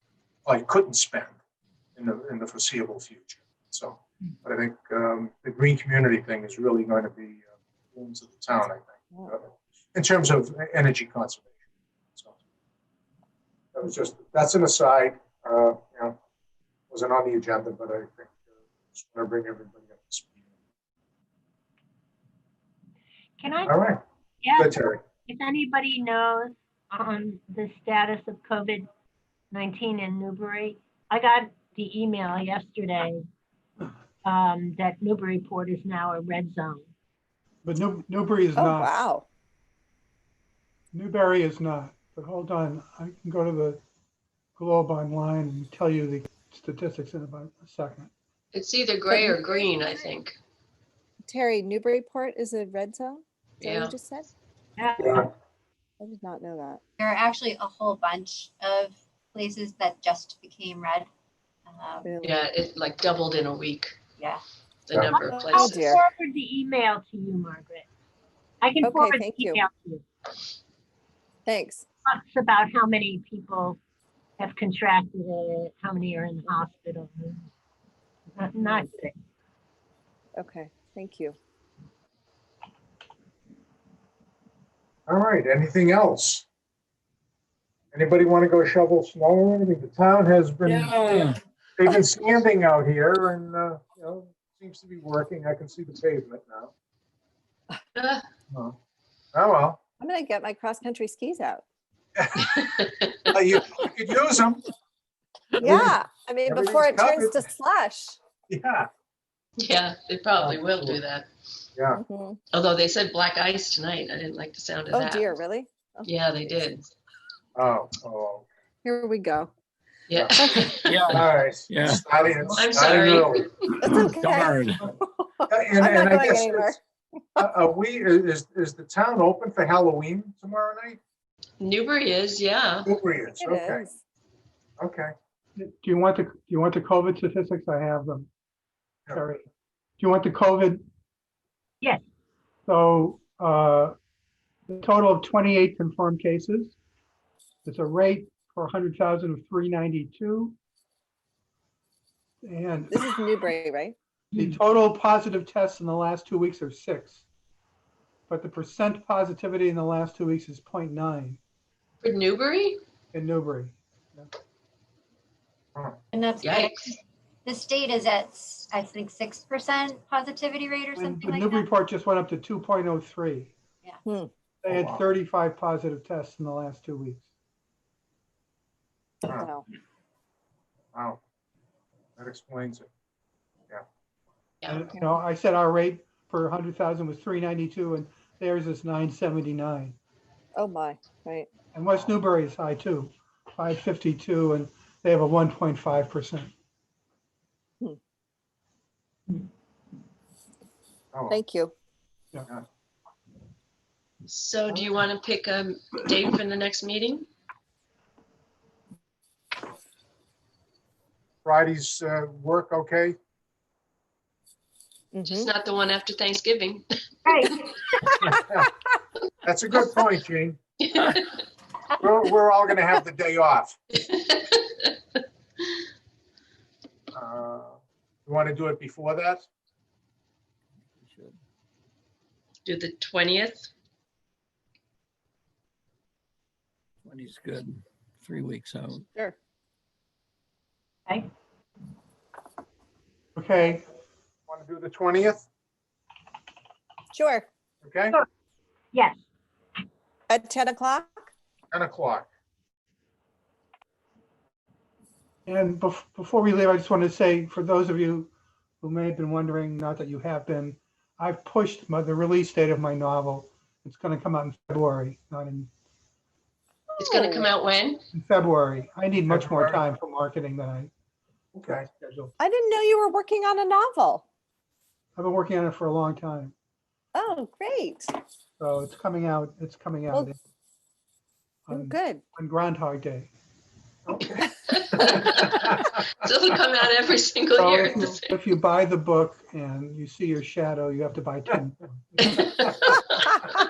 like couldn't spend in the, in the foreseeable future. So, but I think um, the green community thing is really going to be uh, rooms of the town, I think, uh, in terms of energy conservation. So That was just, that's an aside, uh, you know, wasn't on the agenda, but I think uh, just want to bring everybody up to speed. Can I All right, good, ask Terry. if anybody knows on the status of COVID-19 in Newbury? I got the email yesterday um, that Newburyport is now a red zone. But New- Newbury is Oh, not, wow. Newbury is not. But hold on, I can go to the Globe online and tell you the statistics in about a second. It's either gray or green, I think. Terry, Newburyport is a red zone? Is that what Yeah. you just said? Yeah, Yeah, I did not know that. There are actually a whole bunch of places that just became red. Um, Really. Yeah, it like doubled in a week, yeah. the Yeah. number Oh, of I'll places. dear. forward the email to you, Margaret. I can Okay, forward the thank you. email to you. Thanks. Talks about how many people have contracted it, how many are in the hospital. Not- Not sick. Okay, thank you. All right, anything else? Anybody want to go shovel snow or anything? The town has been, Yeah, they've been standing out here and, uh, you know, seems to be working. I can see the pavement now. Ah, Oh, Oh, well, I'm gonna get my cross-country skis out. Uh, you you could use them. Yeah, I mean, before it everything's turns to slush. Yeah, Yeah, they probably will do that. yeah. Mhm. Although they said black ice tonight. I didn't like the sound of Oh that. dear, really? Yeah, they did. Oh, oh. Here we go. Yeah. yeah, All right. Yeah. Starting- I'm starting sorry. early. That's okay. darn. Uh, And, I'm and I not going guess, anywhere. it's- uh, uh, we, is, is the town open for Halloween tomorrow night? Newbury is, yeah. Newbury is, okay, It is. okay. Do you want the, do you want the COVID statistics? I have them. Yeah. Terry, do you want the COVID? Yes. So, uh, the total of 28 confirmed cases. It's a rate per 100,000 of 392. And This is Newbury, right? Hmm. The total positive tests in the last two weeks are six. But the percent positivity in the last two weeks is 0.9 For Newbury? in Newbury. And that's Yikes. the state is at I think six percent positivity rate or And something the like Newbury that. report just went up to two point oh three. Yeah. Hmm. They Oh, wow. had thirty-five positive tests in the last two weeks. Huh, Wow. Wow. That explains it. Yeah. And, you know, I said our rate per hundred thousand was three ninety-two and theirs is nine seventy-nine. Oh my, right. And West Newbury is high too, five fifty-two, and they have a one point five percent. Oh, well. Thank you. So do you want to pick a date for the next meeting? Friday's uh, work, okay? Just Mhm. not the one after Thanksgiving. Right, That's a good point, Gene. We're, we're all gonna have the day off. Uh, You want to do it before that? Do the 20th? Money's good. Three weeks out. Sure. okay. Okay, Want to do the 20th? Sure. Okay, Sure. Yes, At ten o'clock? 10 o'clock. And bef- before we leave, I just want to say, for those of you who may have been wondering, not that you have been, I've pushed my, the release date of my novel. It's going to come out in February, not in, It's going to come out when? in February. I need much more February. time for marketing than I Okay. scheduled. I didn't know you were working on a novel. I've been working on it for a long time, Oh, great. Um, so it's coming out, it's coming Well, out Oh, on Good. on Groundhog Day. Okay. Doesn't come out every single So year. if you- if you buy the book and you see your shadow, you have to buy 10.